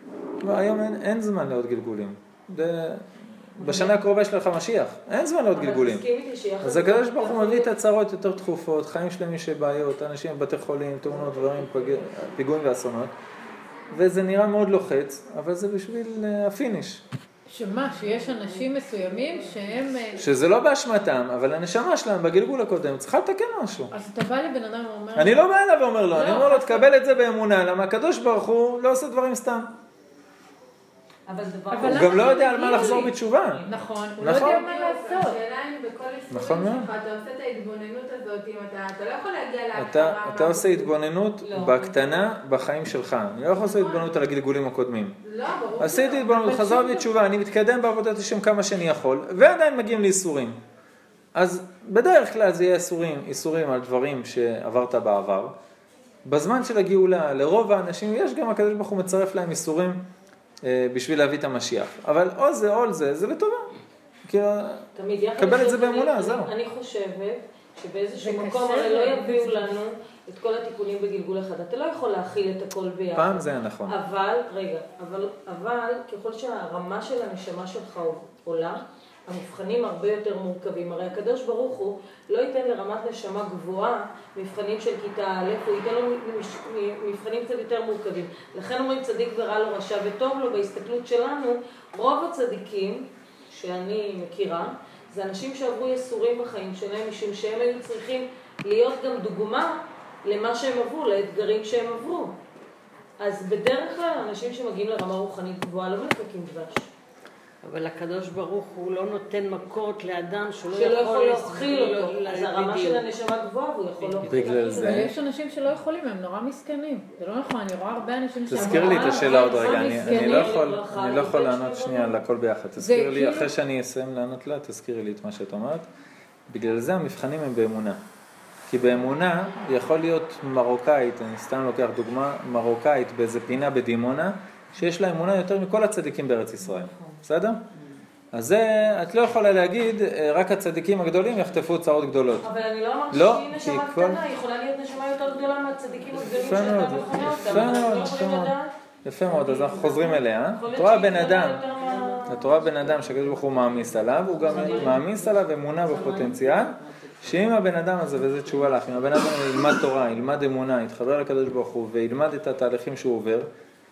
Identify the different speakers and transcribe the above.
Speaker 1: כלומר, היום אין, אין זמן לעוד גלגולים. זה, בשנה הקרובה יש לך משיח, אין זמן לעוד גלגולים. אז הקדוש ברוך הוא מביא את הצרות יותר תכופות, חיים שלמים של בעיות, אנשים בבתי חולים, תאונות, דברים. פיגועים ואסונות, וזה נראה מאוד לוחץ, אבל זה בשביל אה, הפיניש.
Speaker 2: שמה, שיש אנשים מסוימים שהם... אה,
Speaker 1: שזה לא באשמתם, אבל הנשמה שלהם בגלגול הקודם צריכה לתקן משהו.
Speaker 2: אז אתה בא לבן אדם ואומר...
Speaker 1: אני לא בא אליו ואומר לו,
Speaker 2: לא,
Speaker 1: אני אומר לו,
Speaker 2: חס
Speaker 1: תקבל את זה באמונה, למה הקדוש ברוך הוא לא עושה דברים סתם.
Speaker 3: אבל דבר...
Speaker 2: אבל
Speaker 1: הוא גם לא
Speaker 2: זה
Speaker 1: יודע על מה לחזור? בתשובה.
Speaker 2: נכון, הוא לא
Speaker 1: נכון.
Speaker 2: יודע מה לעשות.
Speaker 4: השאלה אם בכל
Speaker 1: נכון מאוד.
Speaker 4: שלך אתה עושה את ההתבוננות הזאת, אם אתה, אתה לא יכול להגיע להכרה.
Speaker 1: אתה, עושה. התבוננות
Speaker 3: לא.
Speaker 1: בקטנה בחיים שלך. אני לא יכול לעשות התבוננות על הגלגולים הקודמים.
Speaker 4: לא, ברור.
Speaker 1: עשיתי. התבוננות,
Speaker 2: שוב-
Speaker 1: בתשובה, אני מתקדם בעבודת השם כמה שאני יכול, ועדיין מגיעים לאיסורים. אז בדרך כלל זה יהיה איסורים, איסורים על דברים שעברת בעבר. בזמן של הגאולה, לרוב האנשים יש גם הקדוש ברוך הוא מצרף להם איסורים בשביל להביא את המשיח. אבל או זה או זה, זה לטובה. כאילו, קבל את זה באמונה, זהו.
Speaker 3: אני חושבת שבאיזשהו מקום הרי לא. יביאו לנו את כל התיקונים בגלגול אחד. אתה לא יכול להכיל את הכל ביחד.
Speaker 1: פעם זה היה נכון.
Speaker 3: אבל, רגע, אבל, אבל ככל שהרמה של הנשמה שלך עולה, המבחנים הרבה יותר מורכבים. הרי הקדוש ברוך הוא לא ייתן לרמת נשמה גבוהה מבחנים של כיתה א', הוא ייתן לו מבחנים קצת יותר מורכבים. לכן אומרים צדיק ורע לו, רשע וטוב לו, בהסתכלות שלנו, רוב הצדיקים שאני מכירה, זה אנשים שעברו ייסורים בחיים שלהם, משום שהם היו צריכים להיות גם דוגמה למה שהם עברו, לאתגרים שהם עברו. אז בדרך כלל אנשים שמגיעים לרמה רוחנית גבוהה לא מלקקים דבש.
Speaker 5: אבל הקדוש ברוך הוא לא נותן מכות לאדם שלא
Speaker 3: שלא יכול להכיל אותו.
Speaker 5: ל-
Speaker 3: אז הרמה. של הנשמה גבוהה והוא יכול להכיל.
Speaker 1: בגלל
Speaker 3: אותו.
Speaker 1: זה.
Speaker 2: אבל יש אנשים שלא יכולים, הם נורא מסכנים. זה לא נכון, אני רואה הרבה אנשים
Speaker 1: תזכיר לי את השאלה עוד רגע, אני לא יכול לא יכול
Speaker 3: לבן
Speaker 1: לענות שנייה על. הכל ביחד. תזכירי לי,
Speaker 2: כאילו-
Speaker 1: אחרי שאני אסיים לענות לה, תזכירי לי את מה שאת אומרת. בגלל זה המבחנים הם באמונה. כי באמונה יכול להיות מרוקאית, אני סתם לוקח דוגמה, מרוקאית באיזה פינה בדימונה, שיש לה אמונה יותר מכל הצדיקים בארץ ישראל. בסדר? אז זה, את לא יכולה להגיד, אה, רק הצדיקים הגדולים יחטפו צרות גדולות.
Speaker 3: אבל אני לא אמרתי
Speaker 1: לא,
Speaker 3: שהיא נשמה
Speaker 1: כל-
Speaker 3: קטנה, היא יכולה להיות נשמה יותר גדולה מהצדיקים הגדולים שאתה מכונה אותם.
Speaker 1: יפה
Speaker 3: אנחנו
Speaker 1: מאוד,
Speaker 3: לא
Speaker 1: יפה מאוד. יפה מאוד, אז אנחנו חוזרים אליה.
Speaker 3: יכול
Speaker 1: את רואה בן אדם, את רואה בן אדם שהקדוש ברוך הוא מעמיס עליו, הוא גם מעמיס עליו אמונה בפוטנציאל, שאם הבן אדם הזה, וזו תשובה לך, אם הבן אדם ילמד תורה, ילמד אמונה, יתחבר לקדוש ברוך הוא וילמד את התהליכים שהוא עובר,